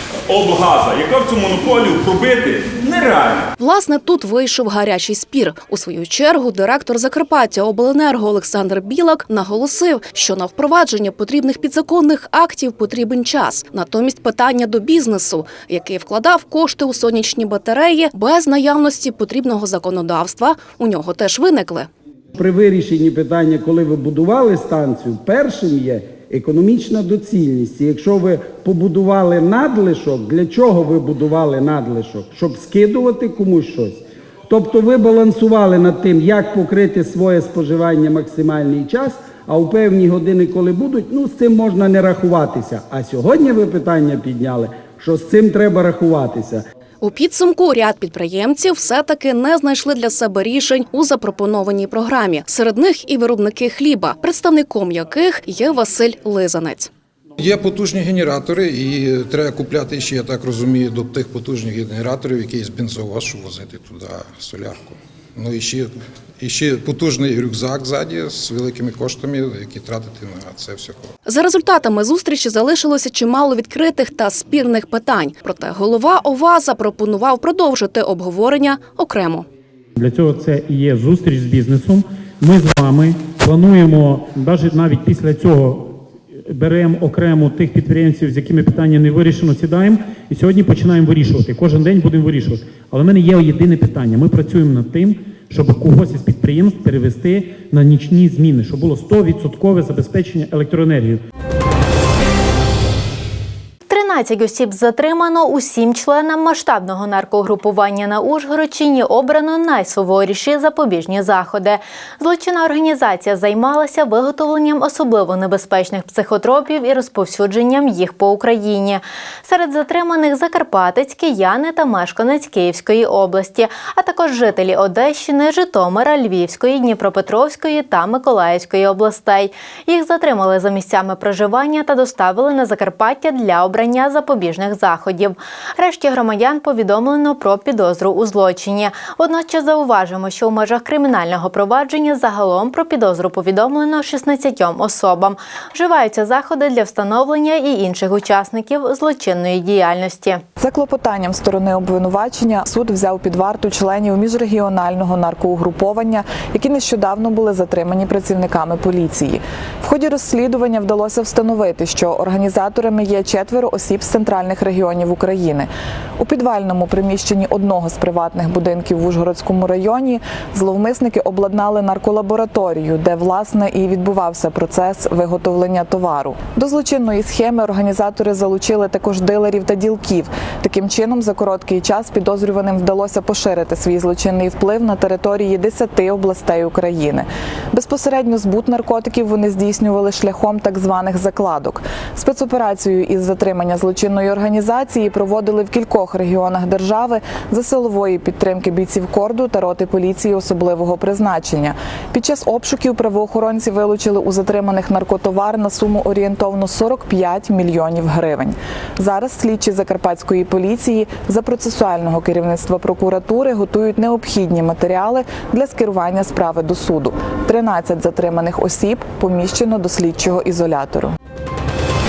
облгаза, яка в цю монополію пробити нереально. Власне, тут вийшов гарячий спір. У свою чергу директор Закарпаття Обленерго Олександр Білак наголосив, що на впровадження потрібних підзаконних актів потрібен час. Натомість питання до бізнесу, який вкладав кошти у сонячні батареї без наявності потрібного законодавства, у нього теж виникли. При вирішенні питання, коли ви будували станцію, першим є економічна доцільність. І якщо ви побудували надлишок, для чого ви будували надлишок? Щоб скидувати комусь щось. Тобто ви балансували над тим, як покрити своє споживання максимальний час, а у певні години, коли будуть, ну з цим можна не рахуватися. А сьогодні ви питання підняли, що з цим треба рахуватися. У підсумку ряд підприємців все-таки не знайшли для себе рішень у запропонованій програмі. Серед них і виробники хліба, представником яких є Василь Лизанець. Є потужні генератори, і треба купляти ще, я так розумію, до тих потужних генераторів якийсь бензовоз, щоб возити туди солярку. Ну і ще, і ще потужний рюкзак ззаді з великими коштами, які тратити на це все. За результатами зустрічі залишилося чимало відкритих та спірних питань. Проте голова ОВА запропонував продовжити обговорення окремо. Для цього це і є зустріч з бізнесом. Ми з вами плануємо, навіть навіть після цього беремо окремо тих підприємців, з якими питання не вирішено, сідаємо і сьогодні починаємо вирішувати. Кожен день будемо вирішувати. Але в мене є єдине питання. Ми працюємо над тим, щоб когось із підприємств перевести на нічні зміни, щоб було 100% забезпечення електроенергією. 13 осіб затримано, усім членам масштабного наркогрупування на Ужгородщині обрано найсуворіші запобіжні заходи. Злочинна організація займалася виготовленням особливо небезпечних психотропів і розповсюдженням їх по Україні. Серед затриманих Закарпатець, кияни та мешканець Київської області, а також жителі Одещини, Житомира, Львівської, Дніпропетровської та Миколаївської областей. Їх затримали за місцями проживання та доставили на Закарпаття для обрання запобіжних заходів. Решті громадян повідомлено про підозру у злочині. Водночас зауважимо, що у межах кримінального провадження загалом про підозру повідомлено 16 особам. Вживаються заходи для встановлення і інших учасників злочинної діяльності. За клопотанням сторони обвинувачення суд взяв під варту членів міжрегіонального наркоугруповання, які нещодавно були затримані працівниками поліції. В ході розслідування вдалося встановити, що організаторами є четверо осіб з центральних регіонів України. У підвальному приміщенні одного з приватних будинків в Ужгородському районі зловмисники обладнали нарколабораторію, де власне і відбувався процес виготовлення товару. До злочинної схеми організатори залучили також дилерів та ділків. Таким чином, за короткий час підозрюваним вдалося поширити свій злочинний вплив на території 10 областей України. Безпосередньо збут наркотиків вони здійснювали шляхом так званих закладок. Спецоперацію із затримання злочинної організації проводили в кількох регіонах держави за силової підтримки бійців корду та роти поліції особливого призначення. Під час обшуків правоохоронці вилучили у затриманих наркотовар на суму орієнтовно 45 мільйонів гривень. Зараз слідчі закарпатської поліції за процесуального керівництва прокуратури готують необхідні матеріали для скерування справи до суду. 13 затриманих осіб поміщено до слідчого ізолятору.